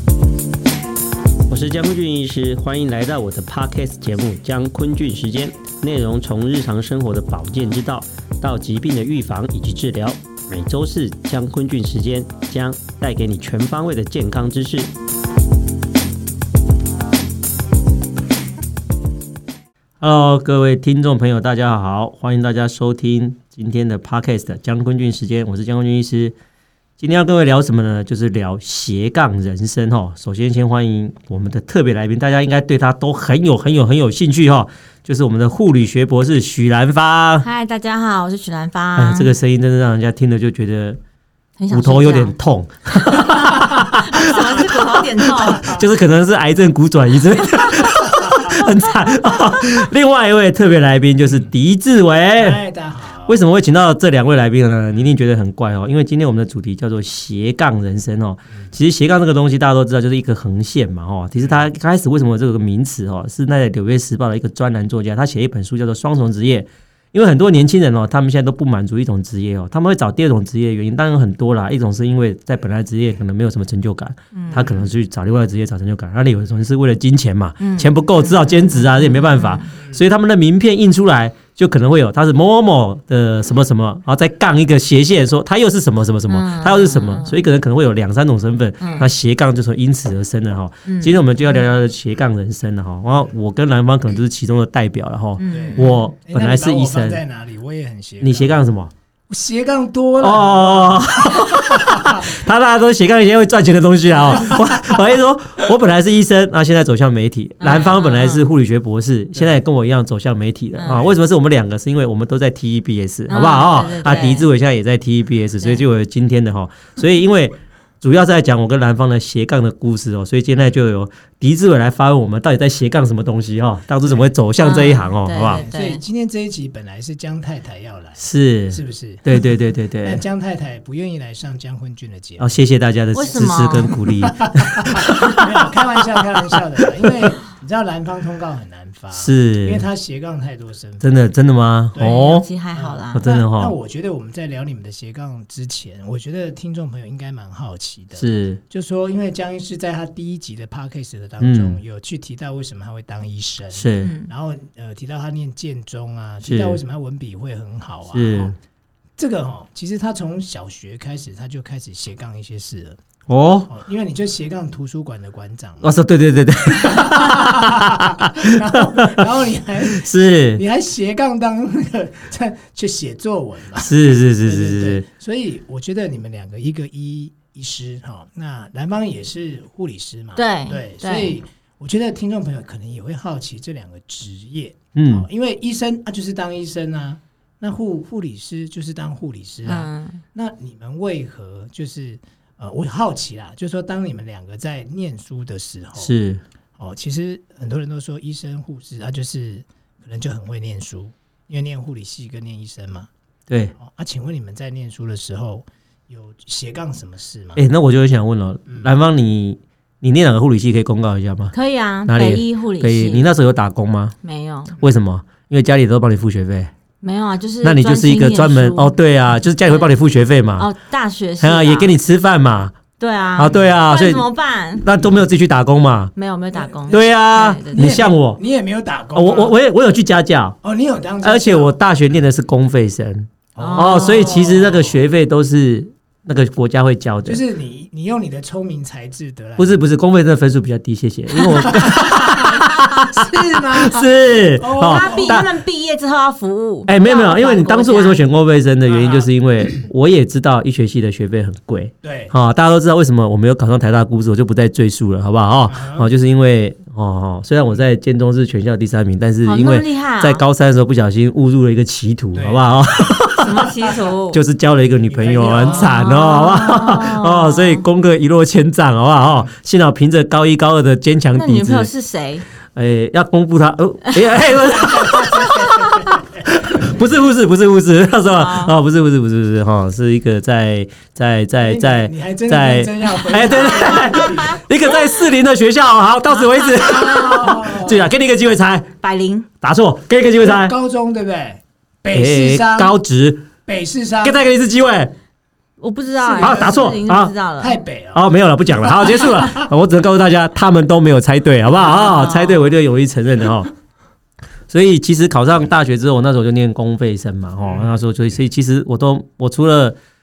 我是江坤俊医师，欢迎来到我的 podcast 节目《江坤俊时间》，内容从日常生活的保健之道到疾病的预防以及治疗。每周四江坤俊时间将带给你全方位的健康知识。Hello，各位听众朋友，大家好，欢迎大家收听今天的 podcast 江坤俊时间，我是江坤俊医师。今天要跟各位聊什么呢？就是聊斜杠人生哈。首先，先欢迎我们的特别来宾，大家应该对他都很有、很有、很有兴趣哈。就是我们的护理学博士许兰芳。 嗨，大家好，我是许兰芳。哎，这个声音真的让人家听了就觉得啊很想骨睡觉头有点，痛， 什么啊是骨头有点 痛？就是可能是癌症骨转移之类的， 很惨、哦。另外一位特别来宾就是狄志伟。哎嗨，大家好。为什么会请到这两位来宾呢？你一定觉得很怪哦，因为今天我们的主题叫做斜杠人生哦。嗯其实斜杠这个东西大家都知道，就是一个横线嘛哦。其嗯实它开始为什么有这个名词哦，是那《纽约时报》的一个专栏作家，他写一本书叫做《双重职业》。因为很多年轻人哦，他们现在都不满足一种职业哦，他们会找第二种职业，原因当然有很多啦。一种是因为在本来职业可能没有什么成就感，嗯他可能去找另外的职业找成就感。那里有一种是为了金钱嘛，嗯钱不够只好兼职啊，这也没办法。所以他们的名片印出来，就可能会有他是某某某的什么什么，然后再杠一个斜线，说他又是什么什么什么嗯，他又是什么，所以可能可能会有两三种身份。那斜杠就从因此而生了哈。嗯今天我们就要聊聊斜杠人生了哈。然后我跟兰芳可能就是其中的代表了哈。嗯我哎本那来你是把医我放生，在哪里？我也很斜杠。你斜杠什么？我斜杠多了。哦， 他大家都斜杠一些会赚钱的东西啊、哦！我我跟你说，我本来是医生，那、现在走向媒体；啊兰芳本来是护理学博士，现在也跟我一样走向媒体了啊！为什么是我们两个？是因为我们都在 TEBS，、嗯好不好啊、对对对啊，狄志伟现在也在 TEBS，所以就有今天的哈、所以因为。主要是在讲我跟兰芳的斜杠的故事哦，所以现在就有狄志伟来发问我们到底在斜杠什么东西哦，当初怎么会走向这一行哦，嗯好不好？对所以今天这一集本来是江太太要来，是，是不是？对对对对但对。江太太不愿意来上江坤俊的节目哦，，谢谢大家的为支什么持跟鼓励。哦没有开玩笑，开玩笑的 啦。因为你知道兰芳通告很难发，因为是，他斜杠太多身份。真的真的吗？对哦，其实还好啦哦。真的那哦那我觉得我们在聊你们的斜杠之前，我觉得听众朋友应该蛮好奇的，是，就说因为江医师在他第一集的 podcast 的当中嗯有去提到为什么他会当医生，是，嗯然后呃提到他念建中啊，是提到为什么他文笔会很好啊，是哦，嗯这个哦，其实他从小学开始他就开始斜杠一些事了，哦，哦，因为你就斜杠图书馆的馆长嘛，我说对对对对，然后然后你还 是你还斜杠当那个在去写作文嘛，是是是对是对是对，所以我觉得你们两个一个医医师哈、哦，那兰芳也是护理师嘛，对对，对所以我觉得听众朋友可能也会好奇这两个职业，嗯哦，，因为医生啊就是当医生啊，那护护理师就是当护理师啊，嗯，那你们为何就是呃，我好奇啦，就是说当你们两个在念书的时候，是哦，其实很多人都说医生护士啊，就是可能就很会念书，因为念护理系跟念医生嘛，对。哦，啊，请问你们在念书的时候有斜杠什么事吗？哎，那我就想问了，嗯兰芳，你你那两个护理系可以公告一下吗？可以啊，哪里北医护理可以，你系啊那时候有打工吗？没有为什么？因为家里都帮你付学费，没有啊，就是那你就是一个专专心门念书哦，对啊，就是家里会帮你付学费嘛，哦，大学是还有吧也给你吃饭嘛，对啊，啊，对不啊，然所以怎么办？那都没有自己去打工嘛，没有没有打工，对啊，对对对你像我，你也没有打工啊、哦我我我也我有去家教，哦，你有当家教，而且我大学念的是公费生哦哦所以其实那个学费都是那个国家会交的，就是你你用你的聪明才智得来，不是不是公费生的分数比较低，谢谢，因为我 是吗？是哦他毕他大们毕业之后要服务，哎、没有没有，因为你当初为什么选？选公费生的原因，就是因为我也知道一学期的学费很贵。对，好、大家都知道为什么我没有考上台大的故事，我就不再赘述了，好不好？哦，哦就是因为哦哦，虽然我在建中是全校第三名，但是哦因那么为厉害啊在高三的时候不小心误入了一个歧途，对好不好？哦什么习俗？就是交了一个女朋友，女朋友很惨哦，好不好？哦，所以功课一落千丈，好不好？哦，幸好凭着高一高二的坚强那底女朋友子，是谁？哎，要公布他哦，哎哎，我不是护士，不是护士，是吧？啊啊，不是，不是，不是，不是，哈，是一个在在在哎在哎你还真的在认真要回答哎，对对对，一个在士林的学校，好，到此为止。哦 对啊，给你一个机会猜，百灵答错，给你一个机会猜。高中对不对？北市商，哎高职，北市商给再给你一次机会。我不知道哎，好答错已经啊知道了，太北了，哦，没有了，不讲了，好，结束了。我只能告诉大家，他们都没有猜对，好不好？啊，哦猜对我就勇于承认的哦。所以其实考上大学之后，我那时候就念公费生嘛，嗯哦，那时候所以所以其实我都我除了，